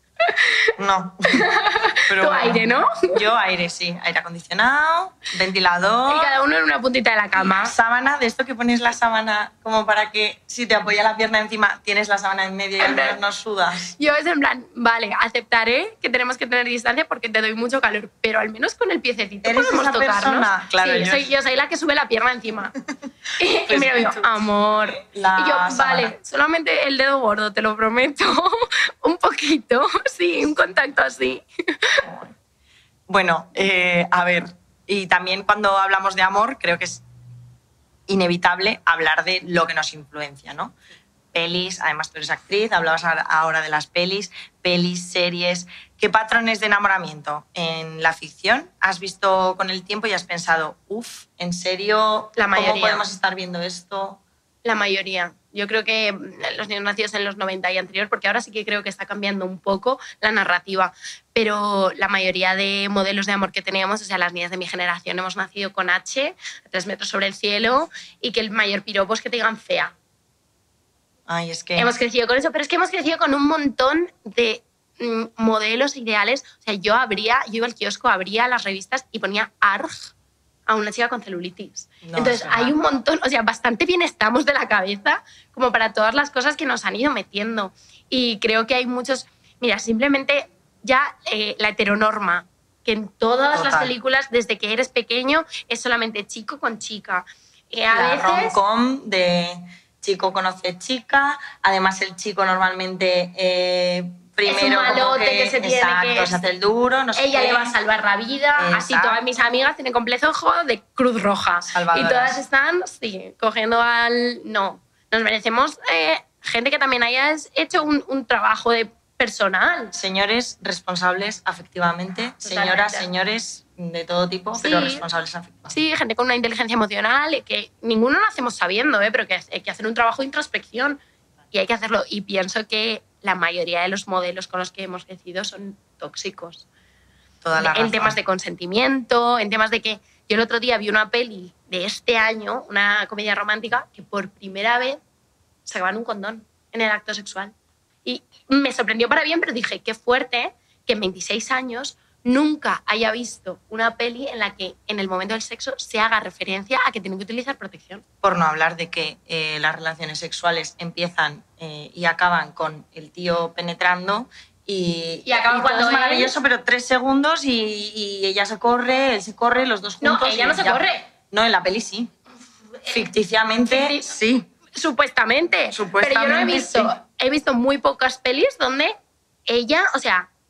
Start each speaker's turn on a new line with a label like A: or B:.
A: No. Pero bueno.
B: aire, ¿no?
A: Yo aire, sí. Aire acondicionado, ventilador.
B: Y cada uno en una puntita de la cama.
A: Sábana, de esto que pones la sábana como para que si te apoya la pierna encima, tienes la sábana en medio y al menos no sudas.
B: Yo es en plan, vale, aceptaré que tenemos que tener distancia porque te doy mucho calor, pero al menos con el piececito
A: ¿Eres
B: podemos
A: esa
B: tocarnos.
A: persona? Claro,
B: sí,
A: yo-
B: soy, yo soy la que sube la pierna encima. y,
A: Pues tú.
B: amor.
A: La
B: y yo,
A: sábana.
B: vale, solamente el dedo gordo, te lo prometo. un poquito, sí, un contacto así.
A: Bueno, eh, a ver, y también cuando hablamos de amor, creo que es inevitable hablar de lo que nos influencia, ¿no? Pelis, además tú eres actriz, hablabas ahora- de las pelis, pelis, series. ¿Qué patrones de enamoramiento en la ficción has visto con el tiempo y has pensado, uff, ¿en serio?
B: La
A: ¿Cómo podemos estar viendo esto?
B: La mayoría. Yo creo que mm, los niños nacidos en los 90 y anterior, porque ahora sí que creo que está cambiando un poco la narrativa, pero la mayoría de modelos de amor que teníamos, o sea, las niñas de mi generación hemos nacido con H, a tres metros sobre el cielo, y que el mayor piropo es que te digan fea.
A: Ay, es que...
B: Hemos crecido con eso, pero es que hemos crecido con un montón de mm, modelos ideales. O sea, yo abría, yo iba al kiosco, abría las revistas y ponía ARG a una chica con celulitis.
A: No,
B: Entonces, hay un montón, o sea, bastante bien estamos de la cabeza como para todas las cosas que nos han ido metiendo. Y creo que hay muchos, mira, simplemente ya eh, la heteronorma, que en todas las películas, desde que eres pequeño, es solamente chico con chica. Eh, a
A: la
B: veces...
A: rom-com de chico conoce chica, además el chico normalmente eh, primero como
B: malote que se tiene
A: exacto,
B: que-
A: se hace el duro, no sé
B: ella
A: qué.
B: le va a salvar la vida. Así todas mis amigas tienen complejo de Cruz Roja.
A: Salvadoras.
B: Y todas están, sí, cogiendo al... No, nos merecemos eh, gente que también haya hecho un, un trabajo de personal.
A: Señores responsables afectivamente, señoras, señores de todo tipo,
B: Sí.
A: pero responsables afectivamente.
B: Sí, gente con una inteligencia emocional, que ninguno lo hacemos sabiendo, ¿eh? pero que hay que hacer un trabajo de introspección y hay que hacerlo. Y pienso que la mayoría de los modelos con los que hemos crecido son tóxicos.
A: Toda la
B: en
A: razón.
B: temas de consentimiento, en temas de que yo el otro día vi una peli de este año, una comedia romántica, que por primera vez sacaban un condón en el acto sexual. Y me sorprendió para bien, pero dije, qué fuerte que en 26 años nunca haya visto una peli en la que en el momento del sexo se haga referencia a que tienen que utilizar protección.
A: Por no hablar de que eh, las relaciones sexuales empiezan eh, y acaban con el tío penetrando y,
B: Y acaban cuando
A: es maravilloso, pero tres segundos y, y ella se corre, él se corre, los dos
B: No,
A: juntos.
B: ella
A: y
B: no se
A: ya-
B: corre.
A: No, en la peli sí. Ficticiamente,
B: Ficti-
A: sí.
B: Supuestamente. Pero yo no he
A: Supuestamente,
B: visto,
A: sí.
B: he visto muy pocas pelis donde ella, o sea,